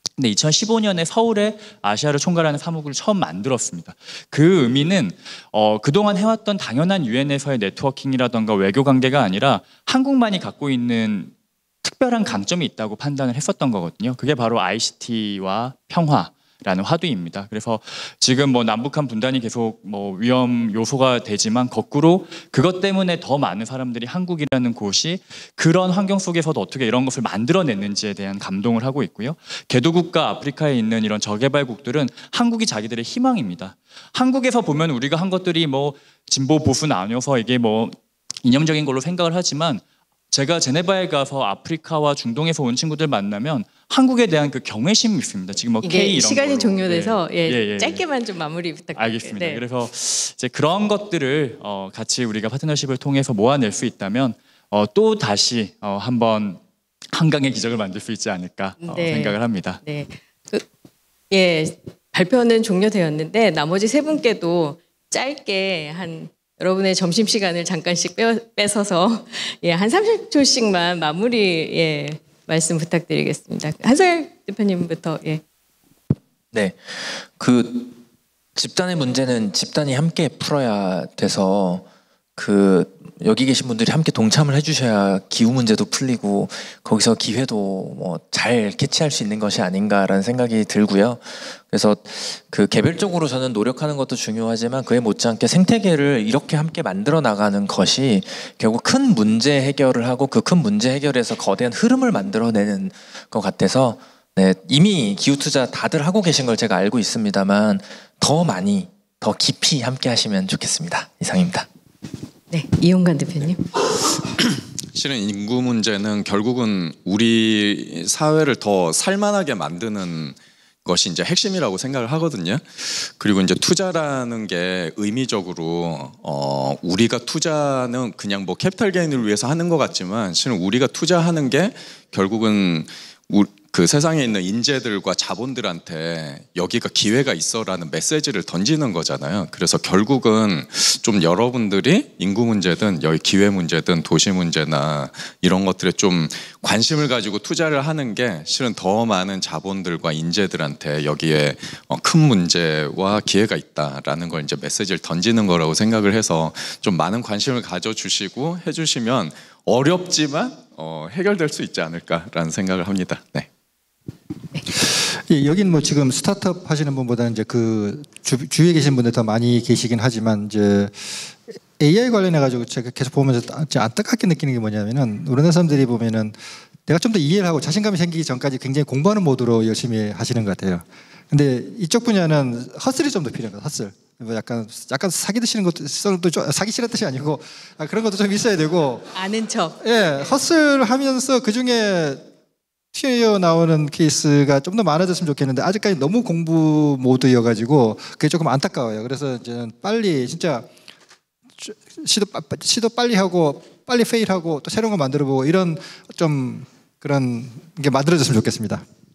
근데 2015년에 서울에 아시아를 총괄하는 사무국을 처음 만들었습니다. 그 의미는 어, 그동안 해왔던 당연한 유엔에서의 네트워킹이라던가 외교 관계가 아니라 한국만이 갖고 있는 특별한 강점이 있다고 판단을 했었던 거거든요. 그게 바로 ICT와 평화. 라는 화두입니다. 그래서 지금 뭐 남북한 분단이 계속 뭐 위험 요소가 되지만 거꾸로 그것 때문에 더 많은 사람들이 한국이라는 곳이 그런 환경 속에서도 어떻게 이런 것을 만들어냈는지에 대한 감동을 하고 있고요. 개도국가 아프리카에 있는 이런 저개발국들은 한국이 자기들의 희망입니다. 한국에서 보면 우리가 한 것들이 뭐 진보 보수 나뉘어서 이게 뭐 이념적인 걸로 생각을 하지만 제가 제네바에 가서 아프리카와 중동에서 온 친구들 만나면 한국에 대한 그 경외심이 있습니다. 지금 뭐 이게 K 이런 시간이 걸로. 종료돼서 예, 예, 예. 짧게만 좀 마무리 부탁드립니다. 알겠습니다. 네. 그래서 이제 그런 것들을 어, 같이 우리가 파트너십을 통해서 모아낼 수 있다면 어, 또 다시 어, 한번 한강의 기적을 만들 수 있지 않을까 어, 네. 생각을 합니다. 네. 그, 예, 발표는 종료되었는데 나머지 세 분께도 짧게 한 여러분의 점심 시간을 잠깐씩 빼, 뺏어서 예, 한 30초씩만 마무리 예, 말씀 부탁드리겠습니다. 한설 대표님부터 예. 네. 그 집단의 문제는 집단이 함께 풀어야 돼서 그 여기 계신 분들이 함께 동참을 해주셔야 기후 문제도 풀리고 거기서 기회도 뭐 잘 캐치할 수 있는 것이 아닌가라는 생각이 들고요. 그래서 그 개별적으로 저는 노력하는 것도 중요하지만 그에 못지않게 생태계를 이렇게 함께 만들어 나가는 것이 결국 큰 문제 해결을 하고 그 큰 문제 해결에서 거대한 흐름을 만들어내는 것 같아서 네, 이미 기후 투자 다들 하고 계신 걸 제가 알고 있습니다만 더 많이 더 깊이 함께 하시면 좋겠습니다. 이상입니다. 네, 이용관 대표님. 실은 인구 문제는 결국은 우리 사회를 더 살만하게 만드는 것이 이제 핵심이라고 생각을 하거든요. 그리고 이제 투자라는 게 의미적으로 어 우리가 투자는 그냥 뭐 캐피탈 게인을 위해서 하는 것 같지만 실은 우리가 투자하는 게 결국은 우, 그 세상에 있는 인재들과 자본들한테 여기가 기회가 있어라는 메시지를 던지는 거잖아요. 그래서 결국은 좀 여러분들이 인구 문제든 여기 기회 문제든 도시 문제나 이런 것들에 좀 관심을 가지고 투자를 하는 게 실은 더 많은 자본들과 인재들한테 여기에 어, 큰 문제와 기회가 있다라는 걸 이제 메시지를 던지는 거라고 생각을 해서 좀 많은 관심을 가져주시고 해주시면 어렵지만 어, 해결될 수 있지 않을까라는 생각을 합니다. 네. 예, 여긴 뭐 지금 스타트업 하시는 분보다는 이제 그 주, 주위에 계신 분들 더 많이 계시긴 하지만 이제 AI 관련해 가지고 제가 계속 보면서 진짜 안타깝게 느끼는 게 뭐냐면은 우리나라 사람들이 보면은 내가 좀 더 이해를 하고 자신감이 생기기 전까지 굉장히 공부하는 모드로 열심히 하시는 것 같아요. 근데 이쪽 분야는 허슬이 좀 더 필요한 거예요. 허슬. 뭐 약간 약간 사기 드시는 것도 좀 사기 싫은 뜻이 아니고 아, 그런 것도 좀 있어야 되고 아는 척. 예, 허슬 하면서 그 중에 튀어 나오는 케이스가 좀 더 많아졌으면 좋겠는데 아직까지 너무 공부 모드여가지고 그게 조금 안타까워요. 그래서 이제 빨리 진짜 시도 빠- 시도 빨리 하고 빨리 페일하고 또 새로운 거 만들어보고 이런 좀 그런 게 만들어졌으면 좋겠습니다.